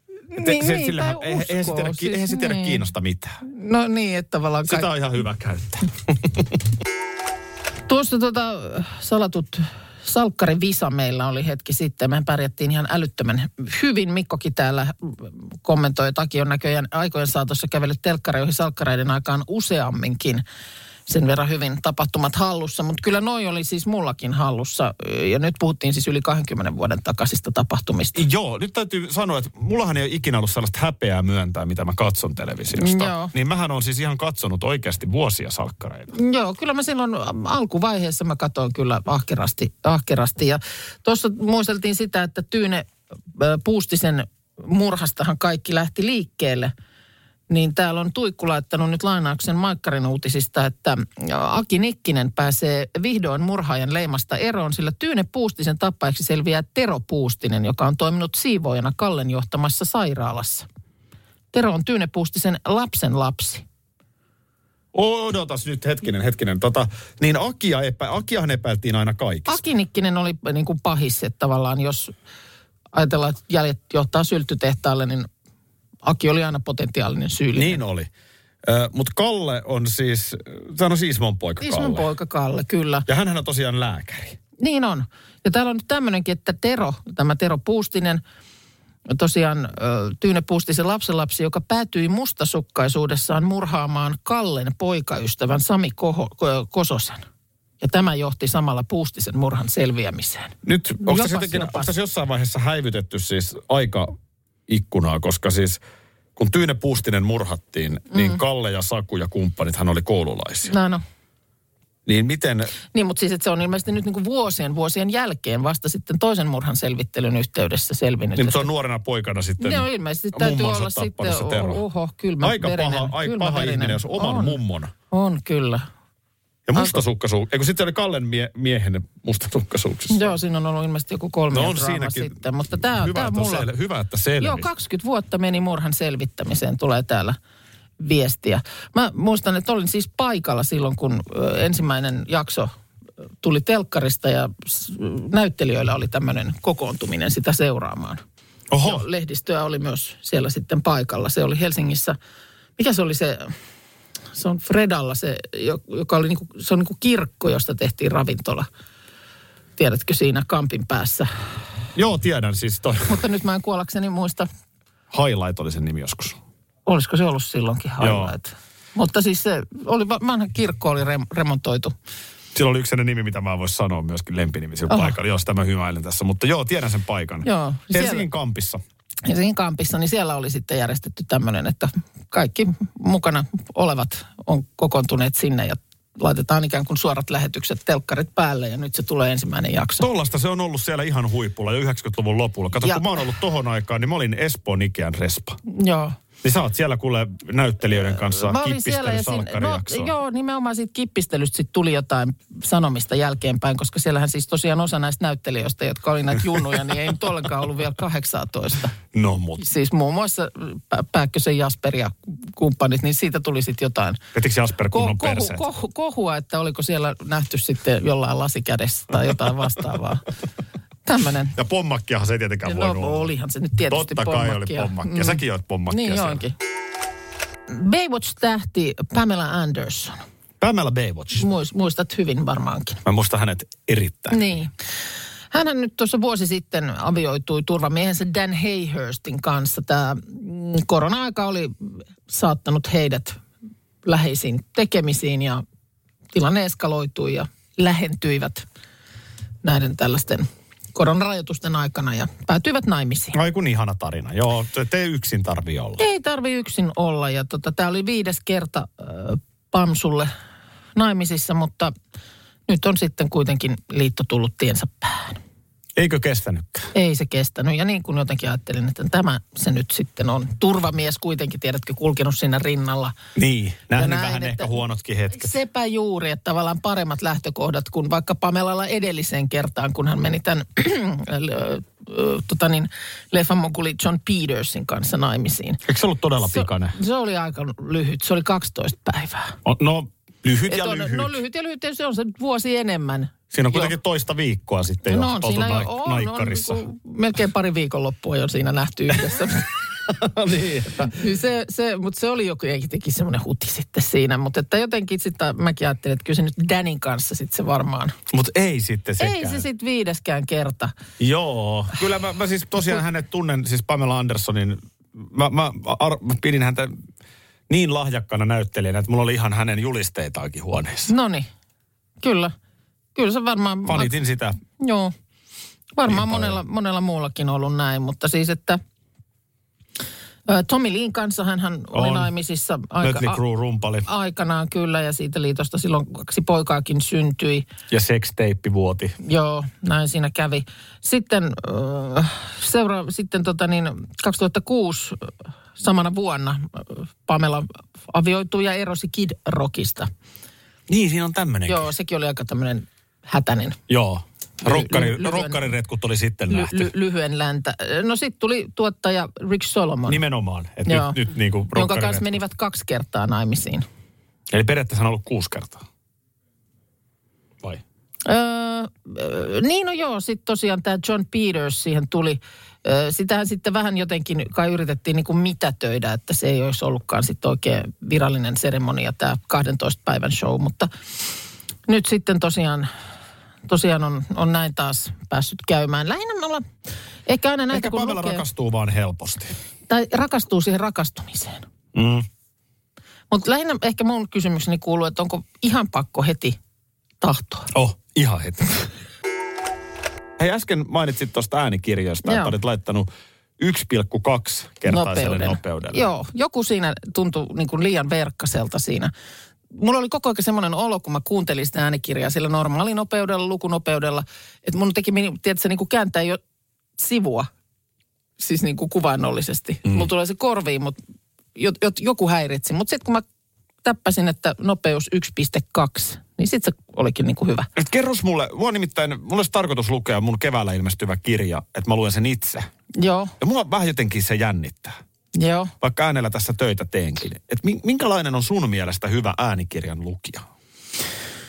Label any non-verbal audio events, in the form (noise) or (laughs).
Niin, se, niin, sillähän- tai eihän, eihän se tiedä, uskoo, ki- eihän se siis tiedä niin. kiinnosta mitään. No niin, että tavallaan Sitä kaikki. on ihan hyvä käyttää. Tuosta tota, salatut salkkari Visa meillä oli hetki sitten. Me pärjättiin ihan älyttömän hyvin. Mikkokin täällä kommentoi jotakin. On näköjään aikojen saatossa kävellyt telkkareihin salkkareiden aikaan useamminkin. Sen verran hyvin tapahtumat hallussa, mutta kyllä noi oli siis mullakin hallussa. Ja nyt puhuttiin siis yli 20 vuoden takaisista tapahtumista. Joo, nyt täytyy sanoa, että mullahan ei ole ikinä ollut sellaista häpeää myöntää, mitä mä katson televisiosta. Joo. Niin mähän on siis ihan katsonut oikeasti vuosia salkkareita. Joo, kyllä mä silloin alkuvaiheessa mä katsoin kyllä ahkerasti. ahkerasti. Ja tuossa muisteltiin sitä, että Tyyne ö, Puustisen murhastahan kaikki lähti liikkeelle. Niin täällä on Tuikku laittanut nyt lainauksen Maikkarin uutisista, että Aki Nikkinen pääsee vihdoin murhaajan leimasta eroon, sillä Tyyne Puustisen tappajaksi selviää Tero Puustinen, joka on toiminut siivoojana Kallen johtamassa sairaalassa. Tero on Tyyne Puustisen lapsen lapsi. Odotas nyt, hetkinen, hetkinen. Tota, niin Akia epä, Akiahan epäiltiin aina kaikista. Aki Nikkinen oli niin kuin pahis, että tavallaan jos ajatellaan, että jäljet johtaa syltytehtaalle, niin Aki oli aina potentiaalinen syyllinen. niin oli. Mutta Kalle on siis, sehän on Siismon poika Siis Niin, Kalle. mun poika Kalle, kyllä. Ja hänhän on tosiaan lääkäri. Niin on. Ja täällä on nyt tämmöinenkin, että Tero, tämä Tero Puustinen, tosiaan ö, Tyyne Puustisen lapsenlapsi, joka päätyi mustasukkaisuudessaan murhaamaan Kallen poikaystävän Sami Koho, Ko- Kososen. Ja tämä johti samalla Puustisen murhan selviämiseen. Nyt, onko Jopas, tässä, jotenkin, jopas. onko tässä jossain vaiheessa häivytetty siis aikaikkunaa, koska siis kun Tyyne Puustinen murhattiin, Mm. niin Kalle ja Saku ja kumppanit hän oli koululaisia. No, no. Niin miten, Niin, mutta siis että se on ilmeisesti nyt niin kuin vuosien vuosien jälkeen vasta sitten toisen murhan selvittelyn yhteydessä selvinnyt. niin että- se on nuorena poikana sitten ne on ilmeisesti täytyy mummonsa olla tappanut sitten, se Tero. oho, kylmä Aika paha, aika paha ihminen, jos oman on, mummon. On kyllä. Ja mustasukkaisuus, eikö sitten oli Kallen mie, miehen mustasukkaisuuksissa? Joo, siinä on ollut ilmeisesti joku kolme No no on siinäkin. sitten, mutta tämä, hyvä, tämä että on mulla... sel- hyvä, että selvisi. Joo, 20 vuotta meni murhan selvittämiseen, tulee täällä viestiä. Mä muistan, että olin siis paikalla silloin, kun ö, ensimmäinen jakso ö, tuli telkkarista ja s- näyttelijöillä oli tämmöinen kokoontuminen sitä seuraamaan. Oho, Joo, lehdistöä oli myös siellä sitten paikalla. Se oli Helsingissä, mikä se oli se, se on Fredalla se, jo- joka oli niinku, se on niinku kirkko, josta tehtiin ravintola. Tiedätkö siinä kampin päässä? joo tiedän siis, toi (laughs) Mutta nyt mä en kuollakseni muista, Highlight oli sen nimi joskus. olisiko se ollut silloinkin Joo. highlight. Mutta siis se oli, va- vanha kirkko oli rem, remontoitu. Sillä oli yksi sellainen nimi, mitä mä en voi sanoa myöskin lempinimisellä Oho. paikalla. Joo, sitä mä hymäilen tässä, mutta joo, tiedän sen paikan. Joo, siellä- Helsingin kampissa. Helsingin kampissa, niin siellä oli sitten järjestetty tämmöinen, että kaikki mukana olevat on kokoontuneet sinne ja laitetaan ikään kuin suorat lähetykset telkkarit päälle ja nyt se tulee ensimmäinen jakso. Tollasta se on ollut siellä ihan huipulla jo 90-luvun lopulla. Kato, Ja- kun mä oon ollut tohon aikaan, niin mä olin Espoon Ikean respa. Joo. Niin sä oot siellä kuule näyttelijöiden kanssa Mä olin siellä ja siinä, no, kippistellyt no, joo, nimenomaan siitä kippistelystä sit tuli jotain sanomista jälkeenpäin, koska siellähän siis tosiaan osa näistä näyttelijöistä, jotka oli näitä junnuja, niin ei nyt ollenkaan ollut vielä 18. no mut. Siis muun muassa Pä- Pääkkösen Jasper ja kumppanit, niin siitä tuli sitten jotain Petikö Jasper kunnon perseet? kohu, kohua, että oliko siellä nähty sitten jollain lasikädessä tai jotain (laughs) vastaavaa. Tämmöinen. Ja pommakkiahan se ei tietenkään No voinut olla. olihan se nyt tietysti Totta kai oli pommakkia. pommakkia. Säkin oot pommakkia Niin siellä. onkin. Baywatch-tähti Pamela Anderson. Pamela Baywatch. Muis, muistat hyvin varmaankin. Mä muistan hänet erittäin. Niin. Hänhän nyt tuossa vuosi sitten avioitui turvamiehensä Dan Hayhurstin kanssa. Tämä korona-aika oli saattanut heidät läheisiin tekemisiin ja tilanne eskaloitui ja lähentyivät näiden tällaisten koronarajoitusten aikana ja päätyivät naimisiin. Ai kun ihana tarina. Joo, te- te yksin tarvii olla. Ei tarvi yksin olla ja tota, tämä oli viides kerta äh, Pamsulle naimisissa, mutta nyt on sitten kuitenkin liitto tullut tiensä päähän. Eikö kestänytkään? Ei se kestänyt ja niin kuin jotenkin ajattelin, että tämä se nyt sitten on. Turvamies kuitenkin, tiedätkö, kulkenut siinä rinnalla. Niin, nähnyt näin, vähän että- ehkä huonotkin hetket. Sepä juuri, että tavallaan paremmat lähtökohdat kuin vaikka Pamelalla edelliseen kertaan, kun hän meni tämän (clears throat) ö, ö, tota niin, leffan moguli John Petersin kanssa naimisiin. Eikö se ollut todella pikainen? Se, se oli aika lyhyt, se oli 12 päivää. O- No, lyhyt Et ja on, lyhyt. No lyhyt ja lyhyt, ja se on se vuosi enemmän. Siinä on kuitenkin toista viikkoa sitten jo no on oltu siinä jo, naik- on, naikkarissa. on niinku melkein pari viikonloppua jo siinä nähty yhdessä. (laughs) niin, että niin se, se, mutta se oli joku, jotenkin semmoinen huti sitten siinä. Mutta että jotenkin sitten mäkin ajattelin, että kyllä se nyt Danin kanssa sitten se varmaan. Mutta ei sitten sekään. Ei se sitten viideskään kerta. Joo. Kyllä mä, mä siis tosiaan hänet tunnen, siis Pamela Andersonin. Mä, mä, ar- mä pidin häntä niin lahjakkana näyttelijänä, että mulla oli ihan hänen julisteitaankin huoneessa. No niin, kyllä. Kyllä se varmaan... Fanitin sitä. Joo. Varmaan Niin monella, monella muullakin on ollut näin, mutta siis että ää, Tommy Leen kanssa hän oli On. naimisissa aika, Mötley a- Crue rumpali aikanaan kyllä ja siitä liitosta silloin kaksi poikaakin syntyi. ja sexteippi vuoti. Joo, näin siinä kävi. Sitten, äh, seura- sitten tota niin, 2006 äh, samana vuonna äh, Pamela avioitui ja erosi Kid Rockista. Niin, siinä on tämmöinen. Joo. Joo, sekin oli aika tämmöinen hätäinen Joo. Rokkari, ly- lyhyen- rokkariretkut oli sitten ly- nähty. ly- lyhyen läntä. No sitten tuli tuottaja Rick Solomon, Nimenomaan. Että Niin, nyt, nyt niin kuin jonka kanssa menivät kaksi kertaa naimisiin. Eli periaatteessa on ollut kuusi kertaa. Vai? Öö, öö, niin no joo, sitten tosiaan tämä John Peters siihen tuli. Öö, sitähän sitten vähän jotenkin kai yritettiin niin kuin mitätöidä, että se ei olisi ollutkaan sitten oikein virallinen seremonia tämä 12 päivän show. Mutta nyt sitten tosiaan, tosiaan on, on näin taas päässyt käymään. Lähinnä me ollaan, ehkä aina näitä Ehkä kun Pamela lukee, rakastuu vaan helposti. tai rakastuu siihen rakastumiseen. Mm. Mutta lähinnä ehkä mun kysymykseni kuuluu, että onko ihan pakko heti tahtoa? Oh, ihan (laughs) heti. Hei, äsken mainitsit tuosta äänikirjoista, että Joo. olet laittanut 1,2 kertaiselle nopeudelle. nopeudelle. Joo, joku siinä tuntui niin kuin liian verkkaselta siinä. Mulla oli koko ajan semmoinen olo, kun mä kuuntelin sitä äänikirjaa sillä normaalinopeudella, lukunopeudella, että mun teki, meni- tiedätkö, niin kuin kääntää jo sivua, siis niin kuin kuvainnollisesti. Mm. Mulla tulee se korviin, mutta jo, jo, joku häiritsi. Mutta sitten kun mä täppäsin, että nopeus 1,2, niin sitten se olikin niin kuin hyvä. Nyt kerros mulle, mua nimittäin, mulla olisi tarkoitus lukea mun keväällä ilmestyvä kirja, että mä luen sen itse. Joo, Ja mua vähän jotenkin se jännittää, joo. vaikka äänellä tässä töitä teenkin. Että mi- minkälainen on sun mielestä hyvä äänikirjan lukija?